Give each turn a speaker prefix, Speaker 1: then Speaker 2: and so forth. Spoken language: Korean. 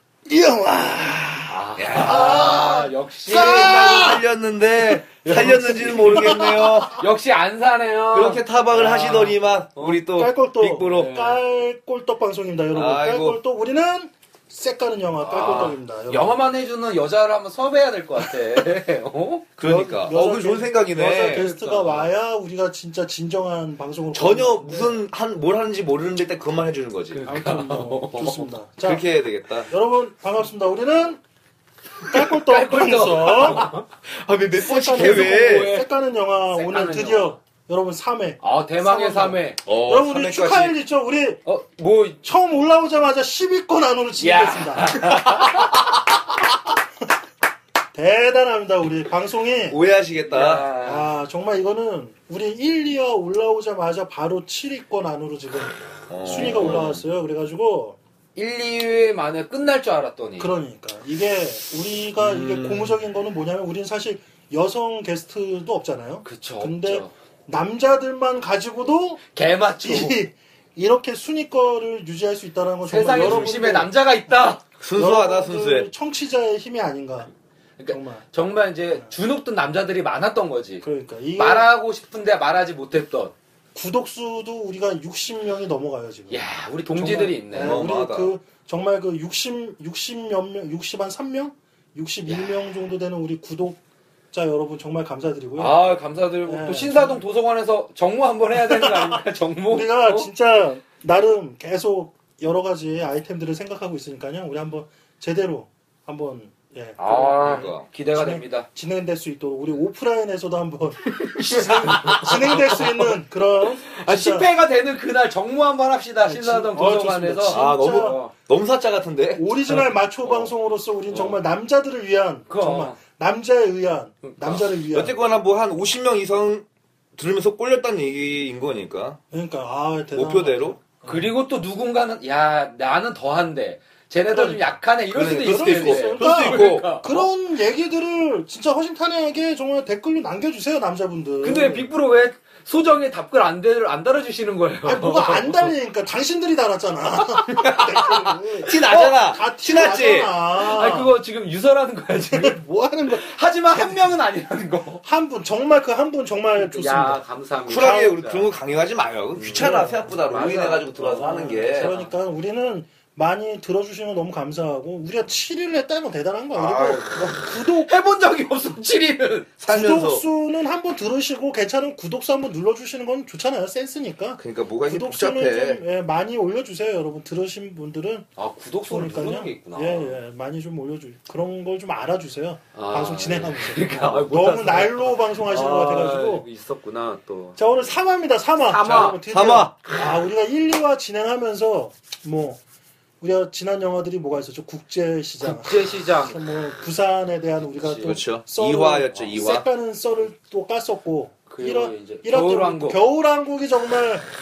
Speaker 1: 이 영화.
Speaker 2: 아, 역시
Speaker 1: 아!
Speaker 3: 살렸는데 살렸는지는 모르겠네요.
Speaker 2: 역시 안 사네요.
Speaker 3: 그렇게 타박을 하시더니만 우리 또
Speaker 1: 네. 깔꼴도
Speaker 3: 빅브로
Speaker 1: 깔꼴떡 방송입니다, 여러분.
Speaker 3: 아이고. 아,
Speaker 1: 깔꼴떡 우리는 색깔은 영화 깔꼴떡입니다. 여러분.
Speaker 2: 영화만 해주는 여자를 한번 섭외해야 될 것 같아. 어?
Speaker 3: 그러니까
Speaker 1: 여자
Speaker 3: 어, 그 좋은
Speaker 1: 게-
Speaker 3: 생각이네. 그러니까.
Speaker 1: 여자 게스트가 와야 우리가 진짜 진정한 방송으로
Speaker 3: 전혀
Speaker 1: 가는 건데.
Speaker 3: 무슨 한 뭘 하는지 모르는데 때 그것만 해주는 거지. 그
Speaker 1: 아무튼 뭐 좋습니다. 자,
Speaker 3: 렇게 해야 되겠다.
Speaker 1: 여러분 반갑습니다. 우리는 깔꼴떡 방송.
Speaker 3: 아몇 번씩
Speaker 1: 색깔은
Speaker 3: 해왜
Speaker 1: 영화, 색깔은 영화 오늘
Speaker 2: 색깔은
Speaker 1: 드디어
Speaker 2: 영화.
Speaker 1: 여러분 3회.
Speaker 2: 아, 대망의
Speaker 1: 삼
Speaker 2: 3회.
Speaker 3: 어,
Speaker 1: 여러분 우리 축하할 일 있죠? 우리
Speaker 2: 어, 뭐,
Speaker 1: 처음 올라오자마자 10위권 안으로 진입했습니다. 대단합니다. 우리 방송이
Speaker 3: 오해하시겠다.
Speaker 2: 야.
Speaker 1: 아 정말 이거는 우리 1, 2화 올라오자마자 바로 7위권 안으로 지금
Speaker 3: 어.
Speaker 1: 순위가 올라왔어요. 그래가지고
Speaker 2: 1, 2회 만에 끝날 줄 알았더니.
Speaker 1: 그러니까 이게 우리가 이게 고무적인 거는 뭐냐면 우린 사실 여성 게스트도 없잖아요.
Speaker 2: 그쵸,
Speaker 1: 근데
Speaker 2: 없죠.
Speaker 1: 남자들만 가지고도
Speaker 2: 개맞죠.
Speaker 1: 이, 이렇게 순위권을 유지할 수 있다는 건 정말
Speaker 2: 세상의
Speaker 1: 여러분들-
Speaker 2: 중심에 남자가 있다.
Speaker 3: 순수하다
Speaker 1: 여러분들
Speaker 3: 순수해.
Speaker 1: 청취자의 힘이 아닌가.
Speaker 2: 그러니까
Speaker 1: 정말.
Speaker 2: 정말 이제 주눅든 남자들이 많았던 거지.
Speaker 1: 그러니까 이
Speaker 2: 말하고 싶은데 말하지 못했던.
Speaker 1: 구독수도 우리가 60명이 넘어가요 지금.
Speaker 2: 야, 우리 동지들이
Speaker 1: 네,
Speaker 2: 예. 있네.
Speaker 3: 어.
Speaker 1: 우리
Speaker 3: 어마어마하다.
Speaker 1: 그 정말 그 60, 60 몇 명, 60 한 3명, 61명 정도 되는 우리 구독자 여러분 정말 감사드리고요.
Speaker 2: 아, 감사드리고
Speaker 1: 네.
Speaker 2: 또 신사동 도서관에서 정모 한번 해야 되는 거 아닙니까? 정모.
Speaker 1: 우리가
Speaker 2: 어?
Speaker 1: 진짜 나름 계속 여러 가지 아이템들을 생각하고 있으니까요. 우리 한번 제대로 한번 예,
Speaker 2: 아,
Speaker 3: 그러니까.
Speaker 2: 기대가
Speaker 1: 진행-
Speaker 2: 됩니다.
Speaker 1: 진행될 수 있도록 우리 오프라인에서도 한번 시상- 진행될 수 있는 그런
Speaker 2: 아,
Speaker 1: 진짜
Speaker 2: 10회가 되는 그날 정모 한번 합시다.
Speaker 1: 진-
Speaker 2: 신사동
Speaker 1: 어,
Speaker 2: 도서관에서.
Speaker 1: 좋습니다.
Speaker 3: 아 너무
Speaker 2: 어.
Speaker 3: 너무 사짜 같은데.
Speaker 1: 오리지널 마초 방송으로서 우린 정말 남자들을 위한
Speaker 2: 그럼.
Speaker 1: 정말 남자에 의한
Speaker 2: 그러니까.
Speaker 1: 남자를 위한
Speaker 3: 어쨌거나 뭐 한 50명 이상 들으면서 꼴렸다는 얘기인 거니까
Speaker 1: 그러니까 아 대단
Speaker 3: 목표대로.
Speaker 2: 그리고 또 누군가는 야 나는 더한데 쟤네들 좀 약하네 이럴 수도
Speaker 3: 그래,
Speaker 2: 있을
Speaker 3: 그럴 수도
Speaker 2: 텐데 그러니까.
Speaker 3: 있고,
Speaker 1: 있어요.
Speaker 3: 그럴 수도 있고.
Speaker 1: 그런 얘기들을 진짜 허심탄회하게 정말 댓글로 남겨주세요 남자분들
Speaker 2: 근데 왜 빅브로 왜 소정의 답글 안, 달- 안 달아주시는 거예요?
Speaker 1: 아니 뭐가 안 달리니까 당신들이 달았잖아 댓글을.
Speaker 3: 티 나잖아.
Speaker 1: 어, 다
Speaker 3: 티 났지.
Speaker 1: 튀어나잖아.
Speaker 2: 아니, 그거 지금 유서라는 거야 지금
Speaker 1: 뭐 하는 거야
Speaker 2: 하지만 한 명은 아니라는 거
Speaker 1: 한 분 정말 그 한 분 정말
Speaker 2: 야,
Speaker 1: 좋습니다.
Speaker 2: 감사합니다
Speaker 3: 쿨하게 우리 그런 거 강요하지 마요. 귀찮아 생각보다
Speaker 2: 맞아.
Speaker 3: 로그인해가지고 들어와서 하는 게.
Speaker 1: 그러니까 우리는 많이 들어주시는 거 너무 감사하고 우리가 7위를 했다는 건 대단한 거야. 그리고 뭐 구독
Speaker 2: 해본 적이 없어 7위는
Speaker 3: 살면서.
Speaker 1: 구독수는 한 번 들으시고 괜찮은 구독수 한 번 눌러주시는 건 좋잖아요. 센스니까.
Speaker 3: 그러니까 뭐가 이렇게
Speaker 1: 구독수는
Speaker 3: 복잡해. 음,
Speaker 1: 좀 예, 많이 올려주세요, 여러분. 들으신 분들은
Speaker 2: 아 구독소를 누르는
Speaker 1: 그러니까요.
Speaker 2: 게 있구나
Speaker 1: 예, 예, 많이 좀 올려주. 그런 걸 좀 알아주세요.
Speaker 2: 아,
Speaker 1: 방송 진행하면서.
Speaker 2: 그러니까, 아, 못하세요.
Speaker 1: 너무 날로 방송하시는 것 같아가지고.
Speaker 2: 아, 있었구나 또
Speaker 1: 자 오늘 3화입니다 3화
Speaker 2: 삼화.
Speaker 1: 자, 여러분, 드디어.
Speaker 3: 삼화.
Speaker 1: 아 우리가 1, 2화 진행하면서 뭐 우리가 지난 영화들이 뭐가 있었죠 국제시장
Speaker 2: 국제시장
Speaker 1: 뭐 부산에 대한 우리가 또
Speaker 3: 그렇죠.
Speaker 1: 썰을-
Speaker 3: 2화였죠,
Speaker 1: 어,
Speaker 3: 2화.
Speaker 1: 색다른 썰을 또 깠었고
Speaker 2: 그리고
Speaker 1: 이런-
Speaker 2: 이제
Speaker 1: 이런 또
Speaker 2: 겨울왕국.
Speaker 1: 겨울왕국이 정말